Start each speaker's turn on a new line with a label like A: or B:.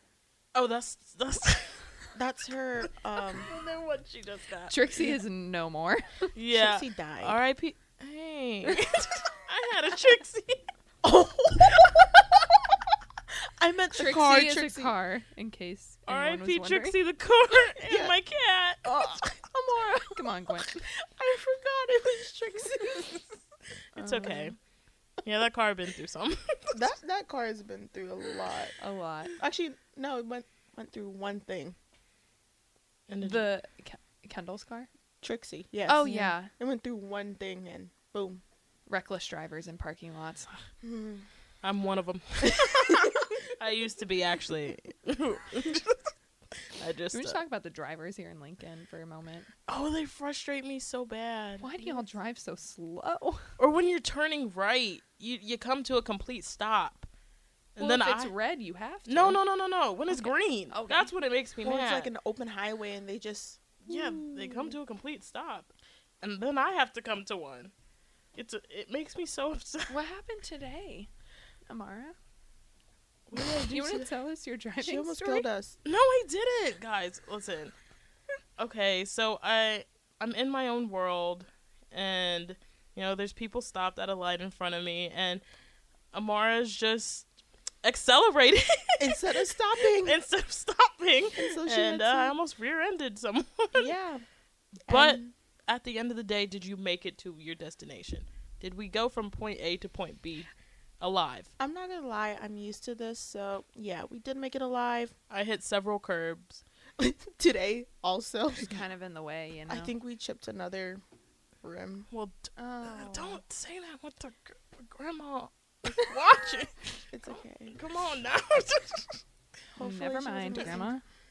A: Oh, that's that's.
B: that's her. Um,
A: and then what she just got.
C: Trixie is no more.
A: Yeah.
B: Trixie died.
A: R.I.P. Hey, I had a Trixie.
B: I meant the
C: Trixie
B: car.
C: is
B: Trixie.
C: a car, in case anyone was
A: R.I.P.
C: wondering.
A: Trixie the car and
B: Yeah.
A: my cat.
B: Oh,
C: Amara. Come on, Gwen.
B: I forgot it was Trixie.
A: It's
C: Um,
A: okay. Yeah, that car been through some.
B: that that car has been through a lot.
C: A lot.
B: Actually, no, it went went through one thing.
A: And it-
C: The Ke- Kendall's car.
B: Trixie. Yes.
C: Oh yeah.
B: It went through one thing and boom.
C: Reckless drivers in parking lots.
A: I'm one of them. I used to be actually. I just,
C: Can we just
A: uh,
C: talk about the drivers here in Lincoln for a moment?
A: oh, they frustrate me so bad.
C: Why do y'all drive so slow?
A: Or when you're turning right, you you come to a complete stop, and
C: well,
A: then
C: if
A: I
C: it's red, you have to.
A: no no no no no when it's green,
C: Okay.
A: that's when it makes me
B: Or
A: mad.
B: it's like an open highway and they just
A: yeah, they come to a complete stop, and then I have to come to one. It's a, it makes me so upset.
C: What happened today, Amara?
A: Yeah,
C: Do you want to tell us your driving
B: she almost
C: story?
B: killed us.
A: No, I didn't, guys. Listen. Okay, so I I'm in my own world, and you know there's people stopped at a light in front of me, and Amara's just accelerating
B: Instead of stopping.
A: instead of stopping,
B: And so she had
A: and uh, I
B: some-
A: almost rear-ended someone.
B: yeah.
A: But
B: And
A: at the end of the day, did you make it to your destination? Did we go from point A to point B alive?
B: I'm not gonna lie, I'm used to this, so yeah, we did make it alive
A: I hit several curbs.
B: today also.
C: She's kind of in the way, you know.
B: I think we chipped another rim.
A: Well, d- uh,
C: Oh.
A: don't say that with the gr- grandma is watching.
B: It's okay.
A: Come on now.
B: Hopefully she
C: Never
B: wasn't
C: mind,
B: listening.
C: Grandma.